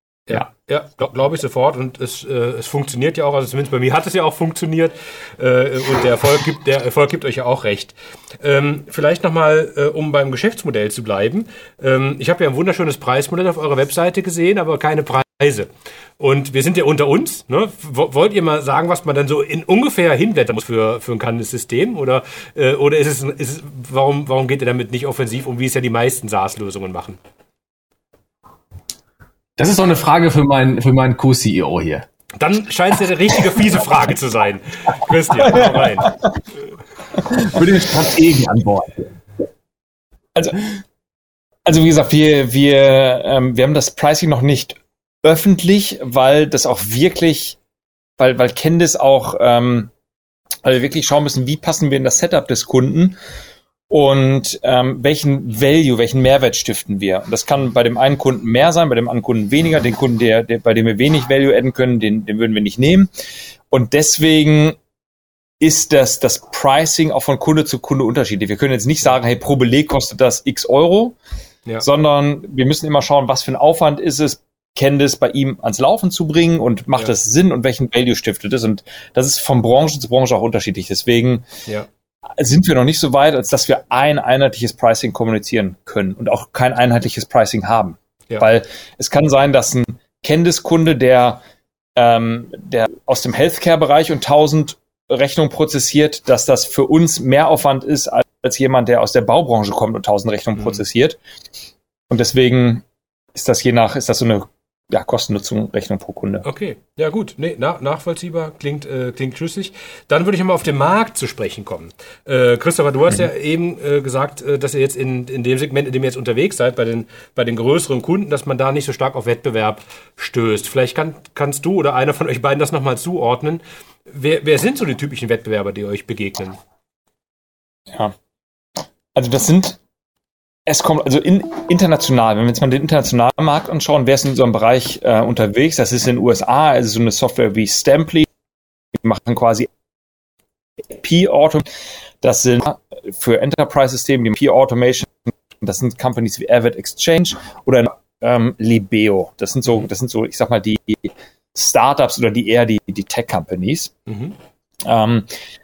Ja, ja glaube glaub ich sofort. Und es, äh, es funktioniert ja auch, also zumindest bei mir hat es ja auch funktioniert. Äh, und der Erfolg gibt, der Erfolg gibt euch ja auch recht. Ähm, vielleicht nochmal, äh, um beim Geschäftsmodell zu bleiben. Ähm, ich habe ja ein wunderschönes Preismodell auf eurer Webseite gesehen, aber keine Preise. Und wir sind ja unter uns. Ne? Wollt ihr mal sagen, was man dann so in ungefähr hinwettern muss für, für ein kanntes System? Oder, äh, oder ist es, ist es warum, warum geht ihr damit nicht offensiv um, wie es ja die meisten SaaS-Lösungen machen? Das ist doch eine Frage für meinen, für meinen Co-CEO hier. Dann scheint es eine richtige fiese Frage zu sein. Christian, rein. Für den Strategen an Bord. Also, also wie gesagt, wir, wir, ähm, wir haben das Pricing noch nicht öffentlich, weil das auch wirklich, weil, weil Candice auch, ähm, weil wir wirklich schauen müssen, wie passen wir in das Setup des Kunden. Und ähm, welchen Value, welchen Mehrwert stiften wir. Und das kann bei dem einen Kunden mehr sein, bei dem anderen Kunden weniger. Den Kunden, der, der, bei dem wir wenig Value adden können, den, den würden wir nicht nehmen. Und deswegen ist das, das Pricing auch von Kunde zu Kunde unterschiedlich. Wir können jetzt nicht sagen, hey, pro Beleg kostet das x Euro, ja. sondern wir müssen immer schauen, was für ein Aufwand ist es, Candice bei ihm ans Laufen zu bringen und macht ja. das Sinn und welchen Value stiftet es. Und das ist von Branche zu Branche auch unterschiedlich. Deswegen ja sind wir noch nicht so weit, als dass wir ein einheitliches Pricing kommunizieren können und auch kein einheitliches Pricing haben. Ja. Weil es kann sein, dass ein Candice-Kunde, der, ähm, der aus dem Healthcare-Bereich und 1000 Rechnungen prozessiert, dass das für uns mehr Aufwand ist als, als jemand, der aus der Baubranche kommt und 1000 Rechnungen mhm. prozessiert. Und deswegen ist das je nach, ist das so eine ja, Kostennutzung Rechnung pro Kunde. Okay, ja gut, nee, na, nachvollziehbar, klingt, äh, klingt schlüssig. Dann würde ich mal auf den Markt zu sprechen kommen. Äh, Christopher, du hast mhm. ja eben äh, gesagt, äh, dass ihr jetzt in, in dem Segment, in dem ihr jetzt unterwegs seid, bei den, bei den größeren Kunden, dass man da nicht so stark auf Wettbewerb stößt. Vielleicht kann, kannst du oder einer von euch beiden das nochmal zuordnen. Wer, wer sind so die typischen Wettbewerber, die euch begegnen? Ja. Also das sind es kommt also in, international, wenn wir jetzt mal den internationalen Markt anschauen, wer ist in so einem Bereich äh, unterwegs? Das ist in den USA, also so eine Software wie Stamply, die machen quasi P-Auto. Das sind für Enterprise-Systeme, die P-Automation, das sind Companies wie Avid Exchange oder ähm, Libeo. Das sind so, das sind so, ich sag mal, die Startups oder die eher die, die Tech-Companies. Mhm. Ähm,